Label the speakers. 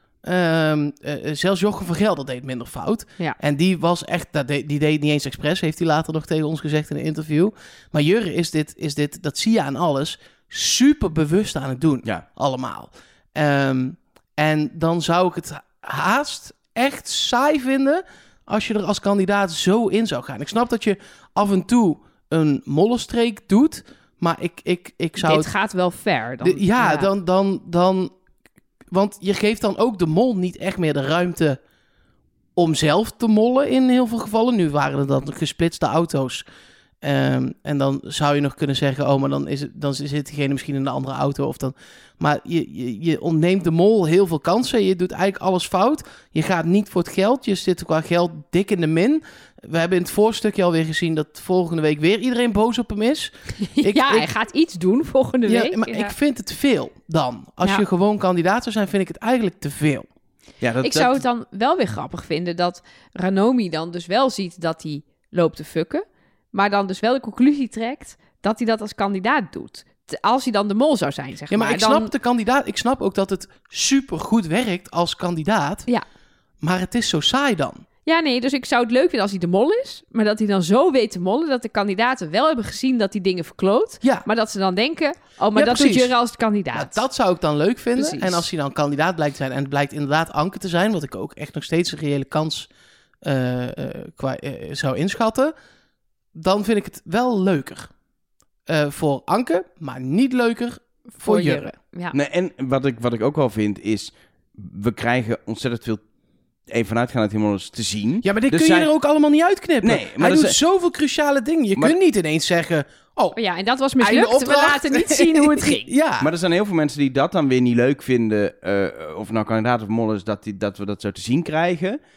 Speaker 1: Ehm, eh, eh, zelfs Jochem van Gelder deed minder fout.
Speaker 2: Ja.
Speaker 1: En die was echt, dat deed- die deed niet eens expres, heeft hij later nog tegen ons gezegd in een interview. Maar Jurre is dit, is dit, dat zie je aan alles, super bewust aan het doen.
Speaker 3: Ja.
Speaker 1: Allemaal. Ehm, en dan zou ik het haast echt saai vinden als je er als kandidaat zo in zou gaan. Ik snap dat je af en toe een mollenstreek doet, maar ik, ik, ik zou
Speaker 2: Dit
Speaker 1: het...
Speaker 2: gaat wel ver. Dan.
Speaker 1: De- ja, Dan, dan, dan. Want je geeft dan ook de mol niet echt meer de ruimte om zelf te mollen in heel veel gevallen. Nu waren er dan gesplitste auto's. Ehm, en dan zou je nog kunnen zeggen: oh, maar dan, is het, dan zit degene misschien in een andere auto. Of dan, maar je, je, je ontneemt de mol heel veel kansen. Je doet eigenlijk alles fout. Je gaat niet voor het geld. Je zit qua geld dik in de min. We hebben in het voorstukje alweer gezien dat volgende week weer iedereen boos op hem is. Ik-
Speaker 2: ja, hij
Speaker 1: ik-
Speaker 2: gaat iets doen volgende
Speaker 1: Ja,
Speaker 2: week.
Speaker 1: maar
Speaker 2: Ja.
Speaker 1: ik vind het veel dan. Als
Speaker 2: Ja.
Speaker 1: je gewoon kandidaat zou zijn, vind ik het eigenlijk te veel.
Speaker 3: Ja, dat,
Speaker 2: Ik zou het dan wel weer grappig vinden dat Ranomi dan dus wel ziet dat hij loopt te fucken, maar dan dus wel de conclusie trekt dat hij dat als kandidaat doet. Te- Als hij dan de mol zou zijn, zeg
Speaker 1: Ja, maar, ik
Speaker 2: dan,
Speaker 1: snap de kandidaat. Ik snap ook dat het supergoed werkt als kandidaat.
Speaker 2: Ja.
Speaker 1: Maar het is zo saai dan.
Speaker 2: Ja, nee, dus ik zou het leuk vinden als hij de mol is, maar dat hij dan zo weet te mollen dat de kandidaten wel hebben gezien dat hij dingen verkloot,
Speaker 1: Ja.
Speaker 2: maar dat ze dan denken, oh, maar dat
Speaker 1: Ja, precies.
Speaker 2: doet Jurre als
Speaker 1: Ja,
Speaker 2: kandidaat.
Speaker 1: dat zou ik dan leuk vinden.
Speaker 2: Precies.
Speaker 1: En als hij dan kandidaat blijkt te zijn en het blijkt inderdaad Anke te zijn, wat ik ook echt nog steeds een reële kans eh, eh, qua, eh, zou inschatten, dan vind ik het wel leuker Eh, voor Anke, maar niet leuker voor, Jurre.
Speaker 2: Ja.
Speaker 3: Nee, en wat ik, wat ik ook wel vind is... we krijgen ontzettend veel... even vanuitgaan uit helemaal eens te zien.
Speaker 1: Ja, maar dit
Speaker 3: Dus
Speaker 1: kun je
Speaker 3: zij-
Speaker 1: er ook allemaal niet uitknippen.
Speaker 3: Nee, maar
Speaker 1: Hij
Speaker 3: dat
Speaker 1: doet
Speaker 3: is-
Speaker 1: zoveel cruciale dingen. Je
Speaker 3: Maar-
Speaker 1: kunt niet ineens zeggen... Oh,
Speaker 2: Oh ja, en dat was
Speaker 1: einde
Speaker 2: mislukt. We
Speaker 1: opdracht.
Speaker 2: laten niet zien hoe het ging.
Speaker 1: ja.
Speaker 3: Maar er zijn heel veel mensen die dat dan weer niet leuk vinden... eh, of het nou kandidaat of mol is, dat, die, dat we dat zo te zien krijgen.